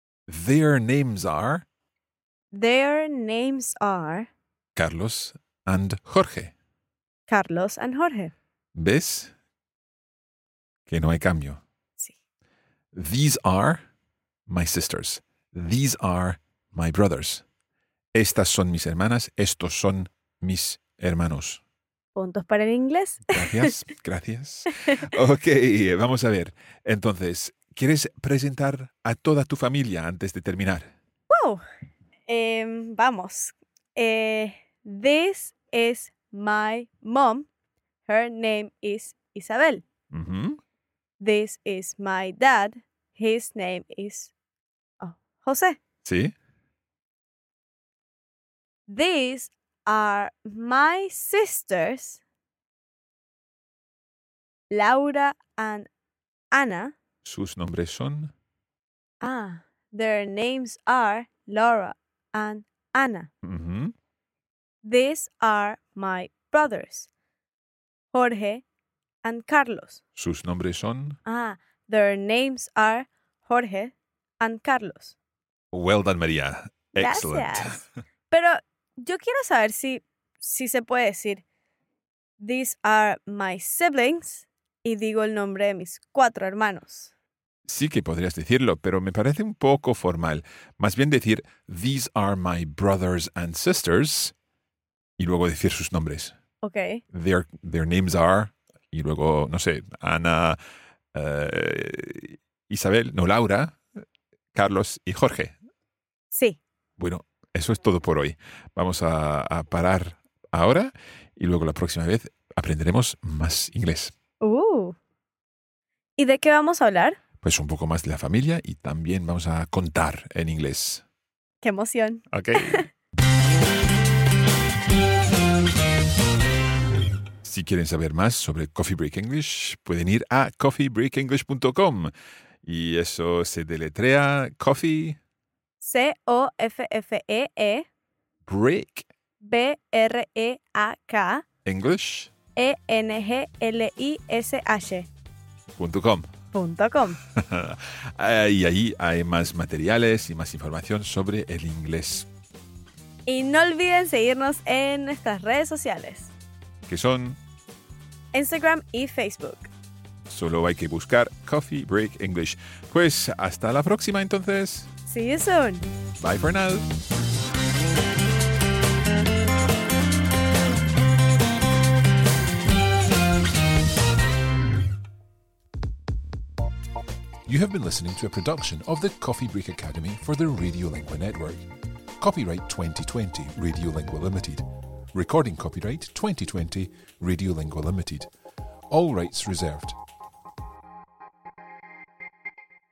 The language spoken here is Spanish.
Their names are Their names are Carlos and Jorge. Carlos and Jorge. ¿Ves? Que no hay cambio. Sí. These are my sisters. These are my brothers. Estas son mis hermanas. Estos son mis hermanos. Puntos para el inglés. Gracias, gracias. Ok, vamos a ver. Entonces, ¿quieres presentar a toda tu familia antes de terminar? Wow. Em, vamos. Eh, this is my mom. Her name is Isabel. Ujú. This is my dad. His name is oh, Jose. Sí. These are my sisters, Laura and Anna. Sus nombres son. Ah, their names are Laura and Anna. Ujú. These are my brothers, Jorge and Carlos. Sus nombres son. Ah, their names are Jorge and Carlos. Well done, María. Excellent. Gracias. Pero yo quiero saber si, si se puede decir, these are my siblings, y digo el nombre de mis cuatro hermanos. Sí que podrías decirlo, pero me parece un poco formal. Más bien decir, these are my brothers and sisters, y luego decir sus nombres. Ok, Their, their names are, y luego, no sé, Ana, eh, Isabel, no, Laura, Carlos y Jorge. sí. Bueno, eso es todo por hoy. Vamos a, a parar ahora y luego la próxima vez aprenderemos más inglés. Uh. ¿Y de qué vamos a hablar? Pues un poco más de la familia y también vamos a contar en inglés. ¡Qué emoción! Ok. si quieren saber más sobre Coffee Break English, pueden ir a coffeebreakenglish.com. Y eso se deletrea Coffee E C-O-F-F-E-E-B-R-E-A-K-E-N-G-L-I-S-H Break E English.com. punto com. Ah, y ahí hay más materiales y más información sobre el inglés, Y no olviden seguirnos en nuestras redes sociales, que son Instagram y Facebook. solo hay que buscar Coffee Break English. Pues hasta la próxima entonces. See you soon! Bye for now. You have been listening to a production of the Coffee Break Academy for the Radiolingua Network. Copyright 2020 Radiolingua Limited. Recording copyright 2020 Radiolingua Limited. All rights reserved.